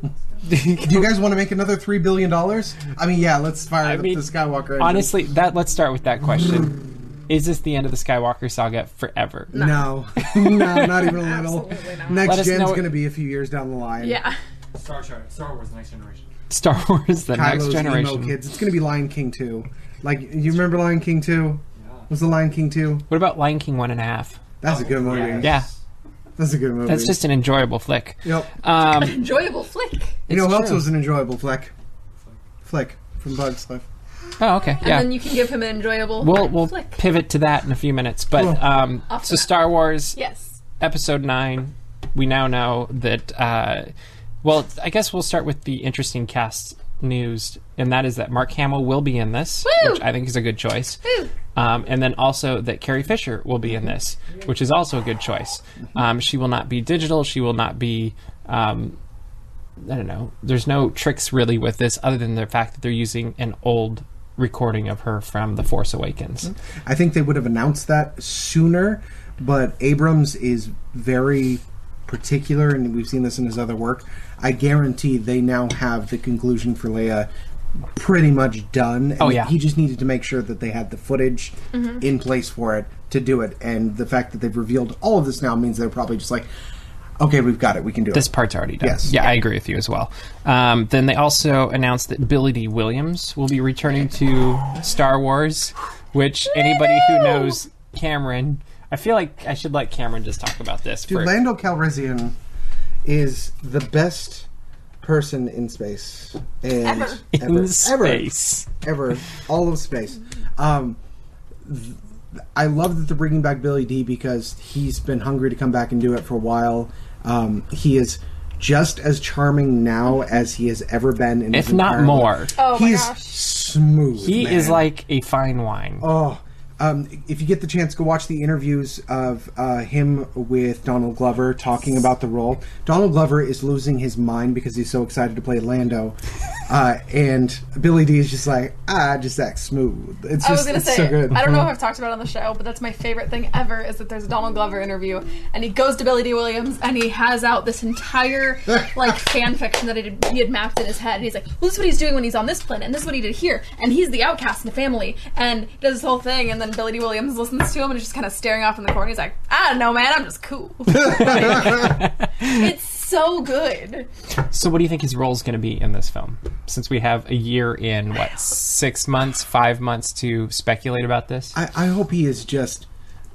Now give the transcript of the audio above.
Do you guys want to make another three billion dollars? I mean, yeah, let's fire up mean, the Skywalker. engine. Honestly, that let's start with that question. Is this the end of the Skywalker saga forever? no, no, not even a little. Absolutely not. Next Let us gen's know- going to be a few years down the line. yeah, Star Trek, Star Wars, the next generation. Star Wars: The Kylo's Next emo Generation. kids. It's going to be Lion King two. Like you remember Lion King two? Was the Lion King two? What about Lion King one and a half? That's a good movie. Yeah, That's a good movie. that's just an enjoyable flick. Yep. Um, enjoyable flick. you know it's what else true. was an enjoyable flick? Flick from Bugs Life. oh, okay, And yeah. then you can give him an enjoyable We'll we'll flick. pivot to that in a few minutes. But Cool. um, Off so the- Star Wars Yes. Episode Nine. We now know that. Uh, well, I guess we'll start with the interesting cast news, and that is that Mark Hamill will be in this, Woo! which I think is a good choice. Ooh. Um, and then also that Carrie Fisher will be in this, which is also a good choice. Um, she will not be digital. She will not be. Um, I don't know. There's no tricks really with this, other than the fact that they're using an old recording of her from The Force Awakens. I think they would have announced that sooner, but Abrams is very particular, and we've seen this in his other work. I guarantee they now have the conclusion for Leia pretty much done. And Oh, yeah. He just needed to make sure that they had the footage in place for it to do it. And the fact that they've revealed all of this now means they're probably just like, okay, we've got it. We can do This it. part's already done. Yes. Yeah, I agree with you as well. Um, then they also announced that Billy D. Williams will be returning to Star Wars, which anybody who knows Cameron, I feel like I should let Cameron just talk about this. Dude, for- Lando Calrissian is the best person in space. And ever. in ever. space. ever, all of space. Um, th- I love that they're bringing back Billy D because he's been hungry to come back and do it for a while. Um, he is just as charming now as he has ever been, in If his not entire more. life. Oh my He is gosh. smooth. He man. is like a fine wine. oh. Um, if you get the chance, go watch the interviews of uh, him with Donald Glover talking about the role. Donald Glover is losing his mind because he's so excited to play Lando. Uh, and Billy D is just like, ah, just act smooth. It's I just was gonna it's say, so good. I don't know if I've talked about it on the show, but that's my favorite thing ever is that there's a Donald Glover interview, and he goes to Billy D. Williams, and he has out this entire like fan fiction that he, did, he had mapped in his head, and he's like, "Well, this is what he's doing when he's on this planet, and this is what he did here, and he's the outcast in the family, and he does this whole thing." And then Billy D. Williams listens to him and is just kind of staring off in the corner. He's like, "I don't know, man. I'm just cool." it's so good. So, what do you think his role is going to be in this film? Since we have a year in what six months, five months to speculate about this. I, I hope he is just